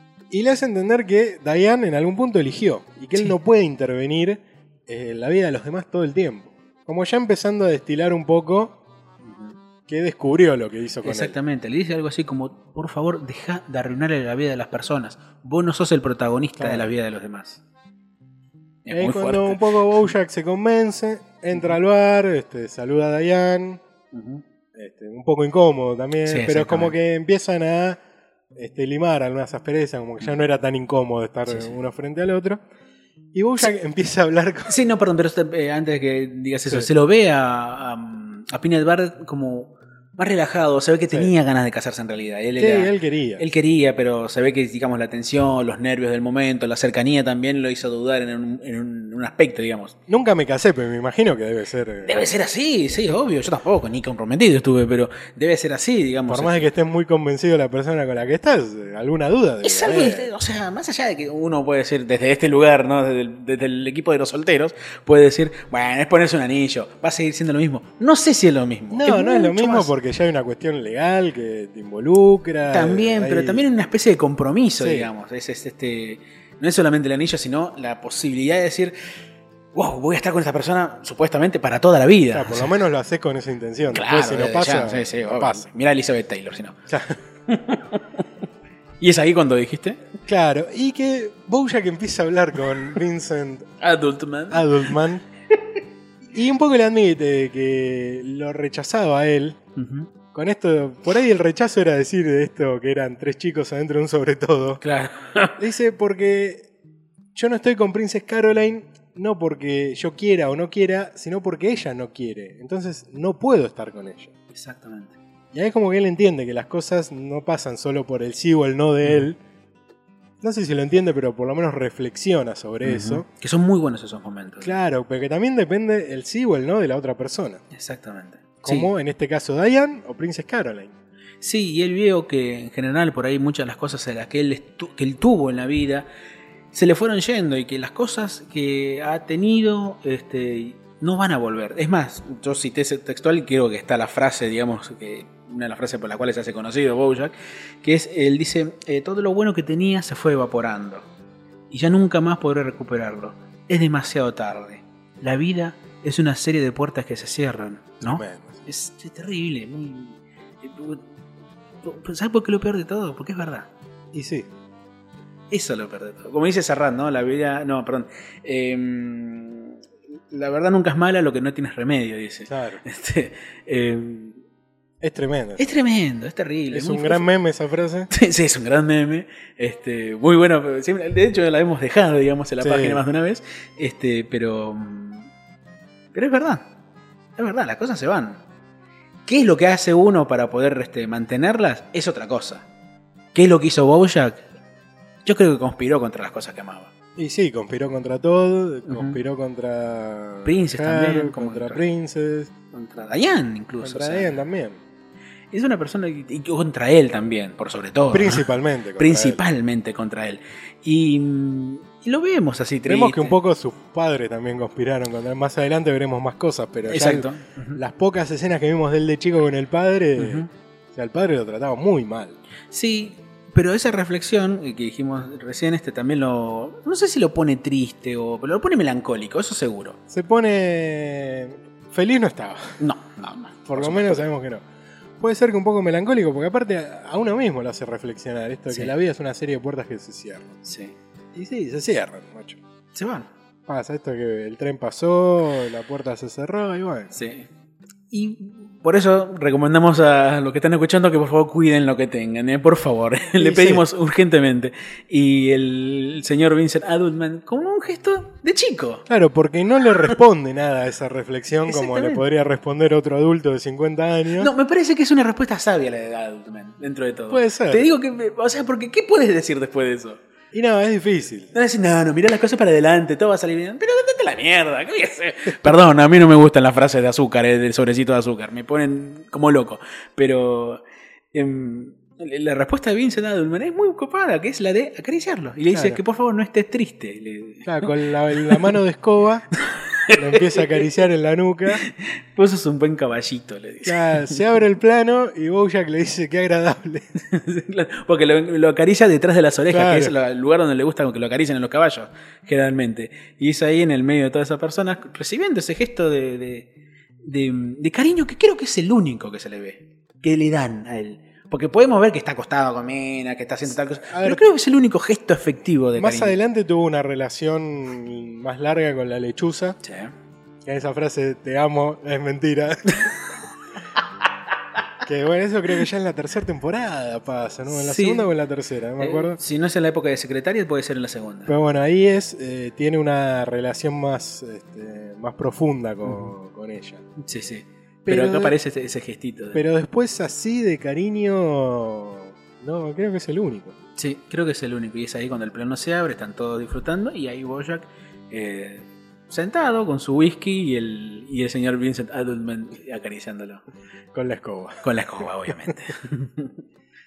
Y le hace entender que Diane en algún punto eligió, y que él Sí. no puede intervenir eh, en la vida de los demás todo el tiempo. Como ya empezando a destilar un poco que descubrió lo que hizo con él. Exactamente, le dice algo así como, por favor, deja de arruinarle la vida de las personas. Vos no sos el protagonista Claro. de la vida de los demás. Es Ahí muy Eh, cuando fuerte. un poco Bojack se convence, entra al bar, este, saluda a Diane, Ujú. este, un poco incómodo también, Sí, pero es como exactamente. que empiezan a este, limar algunas asperezas, como que ya no era tan incómodo estar Sí, sí. uno frente al otro. Y Bojack empieza a hablar con... Sí, no, perdón, pero usted, eh, antes de que digas eso, Sí. se lo ve a, a, a Peanut Bar como más relajado, se ve que Sí. tenía ganas de casarse en realidad. Él, Sí, era- él quería. él quería, pero se ve que, digamos, la tensión, los nervios del momento, la cercanía también lo hizo dudar en un, en un- un aspecto, digamos. Nunca me casé, pero me imagino que debe ser... eh, Debe ser así, sí, obvio, yo tampoco, ni comprometido estuve, pero debe ser así, digamos. por más de que estés muy convencido la persona con la que estás, eh, alguna duda. debe Es algo, haber. este, o sea, más allá de que uno puede decir desde este lugar, ¿no? Desde el, desde el equipo de los solteros, puede decir, bueno, es ponerse un anillo, va a seguir siendo lo mismo. No sé si es lo mismo. No, no es lo mucho mismo más- porque ya hay una cuestión legal que te involucra. También, eh, pero hay- también una especie de compromiso, Sí. digamos. Es, es este, no es solamente el anillo, sino la posibilidad de decir, wow, voy a estar con esta persona supuestamente para toda la vida. Claro, por lo menos lo haces con esa intención. Claro, Después, si no desde pasa, ya, sí, sí, no obvio. pasa. Mirá a Elizabeth Taylor, si no. Claro. ¿Y es ahí cuando dijiste? Claro, y que Bojack empieza a hablar con Vincent Adult Man. Adultman y un poco le admite que lo rechazaba a él. Ujú. Con esto, por ahí el rechazo era decir de esto que eran tres chicos adentro de un sobre todo. Claro. Le Dice porque yo no estoy con Princess Caroline, no porque yo quiera o no quiera, sino porque ella no quiere. Entonces no puedo estar con ella. Exactamente. Y ahí es como que él entiende que las cosas no pasan solo por el sí o el no de él. No sé si lo entiende, pero por lo menos reflexiona sobre eso. Ujú. Que son muy buenos esos momentos. Claro, porque también depende el sí o el no de la otra persona. Exactamente. Como en este caso Diane o Princess Caroline. Sí. Sí, y él vio que en general por ahí muchas de las cosas a las que él, estu- que él tuvo en la vida se le fueron yendo y que las cosas que ha tenido este, no van a volver. Es más, yo cité ese textual y creo que está la frase, digamos, que una de las frases por las cuales se hace conocido Bojack, que es, él dice, eh, todo lo bueno que tenía se fue evaporando y ya nunca más podré recuperarlo. Es demasiado tarde. La vida es una serie de puertas que se cierran, ¿no? Menos. Es, es terrible. Muy, eh, ¿Sabes por qué lo peor de todo? Porque es verdad. Y sí, Eso es lo peor de todo. Como dice Serrat, ¿no? La vida. No, perdón. Em, la verdad nunca es mala lo que no tienes remedio, dice. claro. Este, em, Es tremendo. es tremendo, es terrible. Es muy un gran fuerte. meme esa frase. Sí, sí, es un gran meme. Este, muy bueno. pero siempre- de hecho, la hemos dejado, digamos, en la Sí. página más de una vez. Este, pero. mm, Pero es verdad. Es verdad, las cosas se van. ¿Qué es lo que hace uno para poder este, mantenerlas? Es otra cosa. ¿Qué es lo que hizo Bojack? Yo creo que conspiró contra las cosas que amaba. Y sí, conspiró contra Todd, Ujú. conspiró contra. Princess también, como Contra contra- Princess. Contra Diane, incluso. Contra o sea, Diane también. Es una persona. que- Y contra él también, por sobre todo. ¿no? Principalmente. contra él. Principalmente contra él. Y, mm, y lo vemos así, triste. Vemos que un poco sus padres también conspiraron contra él. Más adelante veremos más cosas, pero ya Exacto. Ujú. las pocas escenas que vimos de él de chico con el padre, Ujú. o sea, el padre lo trataba muy mal. Sí, Pero esa reflexión que dijimos recién, este también lo. No sé si lo pone triste o. Pero lo pone melancólico, eso seguro. Se pone. Feliz no estaba. No, no, no. Por lo menos sabemos que no. Puede ser que un poco melancólico, porque aparte a uno mismo lo hace reflexionar esto, de Sí. que la vida es una serie de puertas que se cierran. Sí. Y sí, se cierran, macho. Se van. Pasa esto que el tren pasó, la puerta se cerró y bueno. Sí. Y por eso recomendamos a los que están escuchando que por favor cuiden lo que tengan, ¿eh? por favor. Le sí. pedimos urgentemente. Y el señor Vincent Adultman, como un gesto de chico. Claro, porque no le responde nada a esa reflexión como le Exactamente. podría responder otro adulto de 50 años. No, me parece que es una respuesta sabia la de Adultman, dentro de todo. Puede ser. Te digo que, me- o sea, porque ¿qué puedes decir después de eso? Y nada, es difícil. No decís, no, no, mirá las cosas para adelante, todo va a salir bien. Pero date la mierda, ¿qué voy a hacer? Perdón, a mí no me gustan las frases de azúcar, eh, del sobrecito de azúcar. Me ponen como loco. Pero em, la respuesta de Vincent Adelman es muy copada, que es la de acariciarlo. Y le dice Claro. que por favor no estés triste. Le- Claro, con la, la mano de escoba lo empieza a acariciar en la nuca. Vos sos un buen caballito, le dice. Claro, se abre el plano y Bojack le dice qué agradable. Claro, Porque lo, lo acaricia detrás de las orejas, Claro. que es la- el lugar donde le gusta que lo acaricien a los caballos, generalmente. Y es ahí en el medio de todas esas personas recibiendo ese gesto de, de- de- de cariño que creo que es el único que se le ve, que le dan a él. Porque podemos ver que está acostado con Mena, que está haciendo tal cosa. A Pero ver. creo que es el único gesto efectivo de Más cariño. adelante tuvo una relación más larga con la lechuza. Sí. ¿eh? Que esa frase te amo es mentira. que bueno, eso creo que ya en la tercera temporada pasa, ¿no? En la Sí. segunda o en la tercera, no me Eh, acuerdo. si no es en la época de secretaria, puede ser en la segunda. Pero bueno, ahí es, eh, tiene una relación más, este, más profunda con, con ella. sí, sí. Pero- Pero, acá aparece ese, ese gestito. de- Pero después así de cariño, no, creo que es el único. Sí, creo que es el único. Y es ahí cuando el plano se abre, están todos disfrutando. Y ahí Bojack eh, sentado con su whisky y el, y el señor Vincent Adultman acariciándolo. Con la escoba. Con la escoba, obviamente.